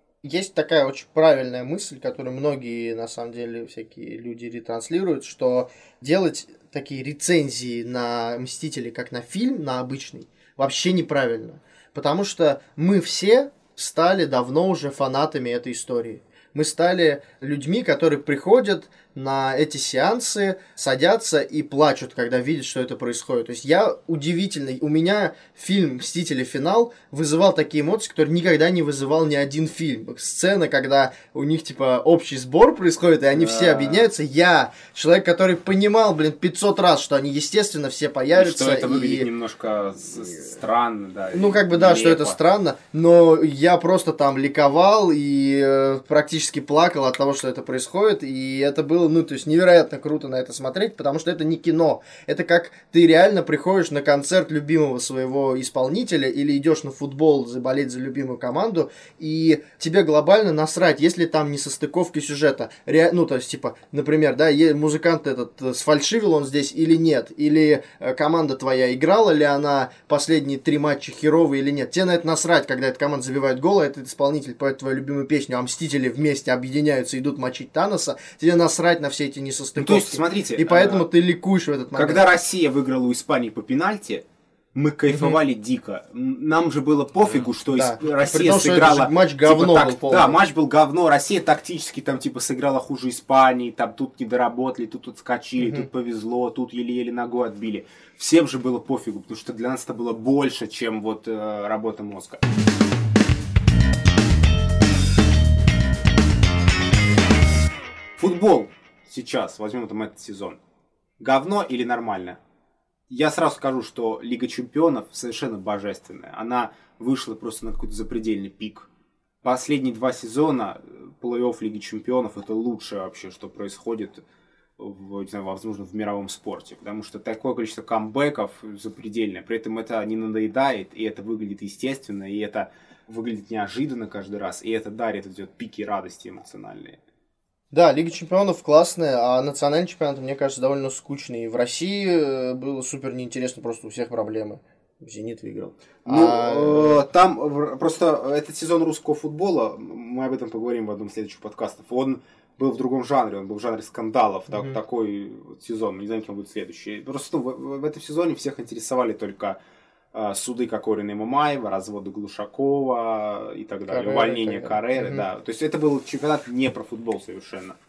Есть такая очень правильная мысль, которую многие, на самом деле, всякие люди ретранслируют, что делать такие рецензии на Мстители, как на фильм, на обычный, вообще неправильно. Потому что мы все стали давно уже фанатами этой истории. Мы стали людьми, которые приходят на эти сеансы, садятся и плачут, когда видят, что это происходит. То есть я удивительный. У меня фильм «Мстители. Финал» вызывал такие эмоции, которые никогда не вызывал ни один фильм. Сцена, когда у них, типа, общий сбор происходит, и они все объединяются. Я, человек, который понимал, блин, 500 раз, что они, естественно, все появятся. И что это и... выглядит немножко странно, да. Ну, как бы, да, нелепо. что это странно, но я просто там ликовал и э, практически плакал от того, что это происходит, и это было, ну, то есть невероятно круто на это смотреть, потому что это не кино. Это как ты реально приходишь на концерт любимого своего исполнителя или идешь на футбол заболеть за любимую команду, и тебе глобально насрать, если там не состыковки сюжета. Ре... Ну, то есть, типа, например, да, музыкант этот сфальшивил он здесь или нет, или э, команда твоя играла ли она последние три матча херовые или нет. Тебе на это насрать, когда эта команда забивает гол, а этот исполнитель поет твою любимую песню, а Мстители вместе объединяются, идут мочить Таноса. Тебе насрать на все эти несостыковки. Ну, то есть, смотрите, И поэтому а, ты ликуешь в этот момент. Когда Россия выиграла у Испании по пенальти, мы кайфовали дико. М, Нам же было пофигу, что Да. Россия том, что сыграла... же матч типа, говно так- был полный. Да, матч был говно. Россия тактически там типа сыграла хуже Испании, там тут не доработали, тут отскочили, Мгм. тут повезло, тут еле-еле ногой отбили. Всем же было пофигу, потому что для нас это было больше, чем вот э, работа мозга. Футбол сейчас, возьмем там этот сезон. Говно или нормально? Я сразу скажу, что Лига Чемпионов совершенно божественная. Она вышла просто на какой-то запредельный пик. Последние два сезона э, плей-офф Лиги Чемпионов это лучшее вообще, что происходит в, не знаю, возможно, в мировом спорте. Потому что такое количество камбэков запредельное. При этом это не надоедает, и это выглядит естественно, и это выглядит неожиданно каждый раз. И это дарит вот пики радости эмоциональные. Да, Лига Чемпионов классная, а национальный чемпионат, мне кажется, довольно скучный. В России э, было супер неинтересно, просто у всех проблемы. Зенит выиграл. Ну, А- э, там просто этот сезон русского футбола, мы об этом поговорим в одном из следующих подкастов, он был в другом жанре, он был в жанре скандалов, так- Мгм. такой вот сезон, мы не знаем, кем будет следующий. Просто в, в- в этом сезоне всех интересовали только суды Кокорина и Мамаева, разводы Глушакова и так далее, Карреры, увольнение. Карреры, Мгм. да. То есть это был чемпионат не про футбол совершенно.